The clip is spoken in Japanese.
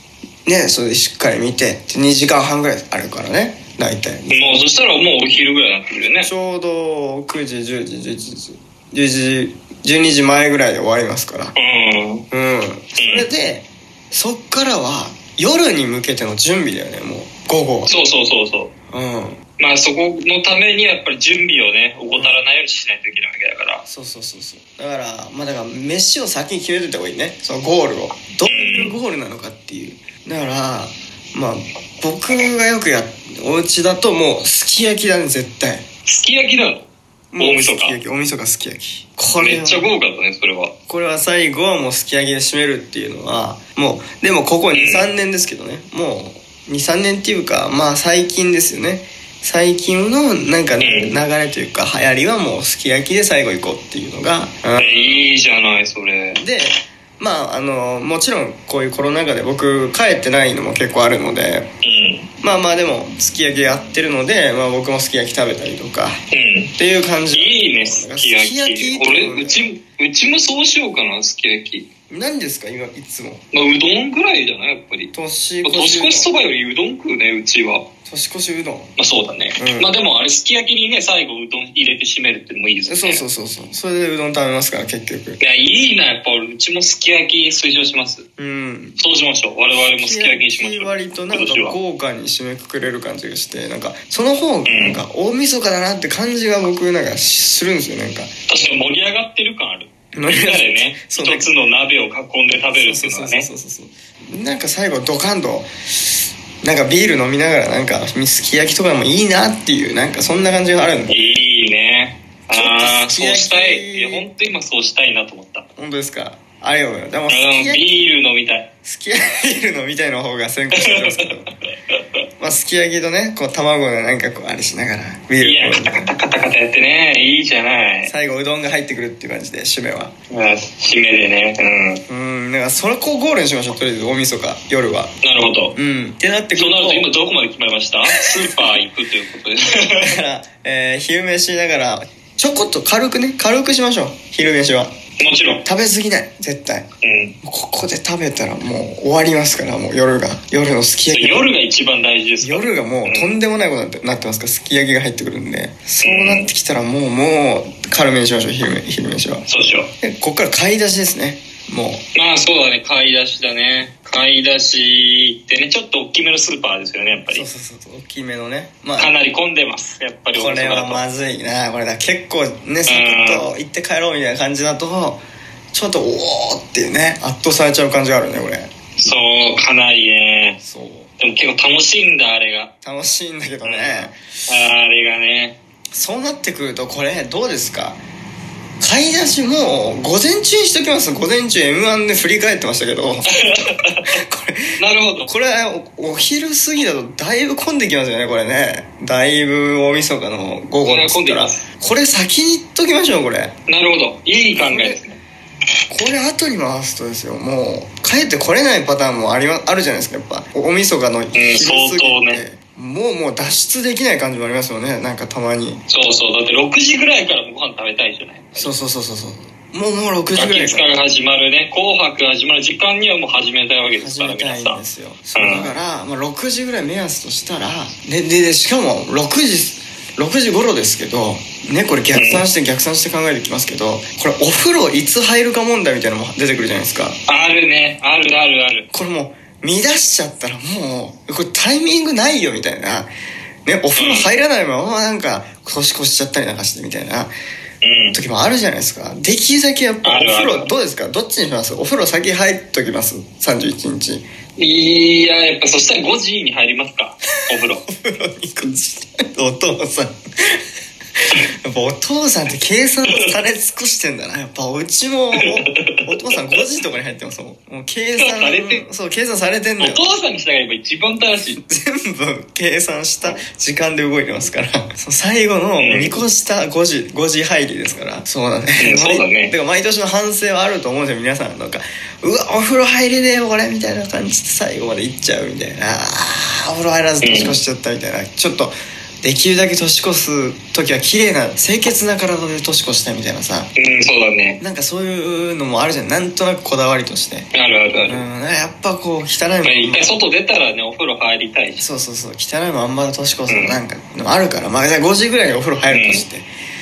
ねそれでしっかり見てで2時間半ぐらいあるからね大体もうそしたらもうお昼ぐらいになってくるよねちょうど9時10時11時10時12時前ぐらいで終わりますからうんうんそれでそっからは夜に向けての準備だよねもう午後はそうそうそうそううんまあそこのためにやっぱり準備をね怠らないようにしないといけないわけだからそうそうそうそうだからまあだから飯を先に決めといた方がいいねそのゴールをどういうゴールなのかっていうだからまあ僕がよくやお家だともうすき焼きだね絶対すき焼きなのもう大晦日すき焼き大晦日すき焼きこめれっちゃは豪華だねそれはこれは最後はもうすき焼きで締めるっていうのはもうでもここ23年ですけどねもう23年っていうかまあ最近ですよね最近のなんかねうん流れというか流行りはもうすき焼きで最後行こうっていうのが、うんえいいじゃないそれでまああのもちろんこういうコロナ禍で僕帰ってないのも結構あるのでうんまあまあでもすき焼きやってるので、まあ、僕もすき焼き食べたりとかっうんていう感じいいねすき焼きすき焼き俺うちうちもそうしようかなすき焼き、何ですか今いつもまあ、うどんぐらいじゃないやっぱり年越し年うどん越しそばよりうどん食うねうちは年越しうどんまあそうだね、うんまあでもあれすき焼きにね最後うどん入れて締めるってのもいいですそねうそうそうそうそれでうどん食べますから結局いやいいなやっぱ俺うちもすき焼き推奨しますうんそうしましょう我々もすき焼きにしましょう割となんか今年は豪華に締めくくれる感じがしてなんかその方がなんか大晦日だなって感じが僕なんかするんですよなんか確かに盛り上がってる感あるみみんなでね そ一うなんかつの鍋を囲んで食べるっていうのはねそうそうそうそうなんか最後ドカンとなんかビール飲みながらなんかすき焼きとかもいいなっていうなんかそんな感じがあるんでいいねああちそょっうとすしきた焼きいいや本当今そうしたいなと思った本当ですかありがとうございますでもうすきん焼きビール飲みた いすき焼きビールのみたいな方が先行してますけ どまあすき焼きとねこう卵のなんかこうあれしながらビーいやルカタカタカタカタやってねいいじゃない最後うどんが入ってくるっていう感じで締めはあ締めでねうんなんかそれこうゴールにしましょうとりあえず大晦日夜はうんなるほどうんってなってくそうるなると今とどこまで決まりましたスーパー行くということで だから、えー昼飯ながらちょこっと軽くね軽くしましょう昼飯はもちろんうん食べ過ぎない絶対ここで食べたらもう終わりますからもう夜が夜のすき焼き夜が一番大事ですから夜がもうとんでもないことになってなってますからすき焼きが入ってくるんでそうなってきたらもうもう軽めにしましょう昼め昼飯はそうしようでこっから買い出しですねもうまあそうだね買い出しだね買い出しってねちょっと大きめのスーパーですよねやっぱそうりそうそう大きめのねまあかなり混んでますやっぱりこれはあまずいなこれだ結構ねサクッと行って帰ろうみたいな感じだとちょっとおおっていうね圧倒されちゃう感じがあるねこれそうかなりねそうでも結構楽しいんだあれが楽しいんだけどねあれがねそうなってくるとこれどうですか買い出しもう午前中にしときます午前中 m 1で振り返ってました けどこれなるほどこれおお昼過ぎだとだいぶ混んできますよねこれねだいぶ大晦日の午後の混んできますこれ先に言っときましょうこれなるほどいい考えですねこれ後に回すとですよもう帰ってこれないパターンもありまあるじゃないですかやっぱ大晦日の昼過ぎって、相当ねもうもう脱出できない感じもありますよねなんかたまにそうそうだって6時ぐらいからもご飯食べたいじゃないそうそうそうそうそうもうもう6時ガぐらキい使からが始まるね紅白が始まる時間にはもう始めたいわけで始すからめ皆たいさんんですよそうだから、まあ、6時ぐらい目安としたらでででしかも6時6時頃ですけどねこれ逆算して逆算して考えてきますけどこれお風呂いつ入るか問題みたいなのも出てくるじゃないですかあるねあるあるあるこれもう乱しちゃったらもうこれタイミングないよみたいな、ね、お風呂入らないままなんか年越しちゃったりなんかしてみたいなうん時もあるじゃないですかできるだけやっぱおあるあ風る呂どうですかどっちにしますお風呂先入っときます31日いややっぱそしたら5時に入りますかお風呂お風呂にこっちお父さんやっぱお父さんって計算され尽くしてんだなやっぱうちもおお父さん5時とかに入ってますもんもう計算されて そう計算されてんだおよ父さんに従えば一番正しい。全部計算した時間で動いてますからそう最後の見越した5時5時入りですからそうだねうんそうだね毎から毎年の反省はあると思うんですよ皆さんなんかうわお風呂入れねえよ俺みたいな感じで最後まで行っちゃうみたいなあーお風呂入らず年越しちゃったみたいなちょっとできるだけ年越す時は綺麗な清潔な体で年越したいみたいなさうん、そうだね。なんかそういうのもあるじゃんなんとなくこだわりとしてあるあるあうんる。やっぱこう汚やっぱいりも一ん回外出たらね、お風呂入りたいし。そうそうそう汚いまんまの年越すのなんかのあるから、まあ5時ぐらいにお風呂入るとして、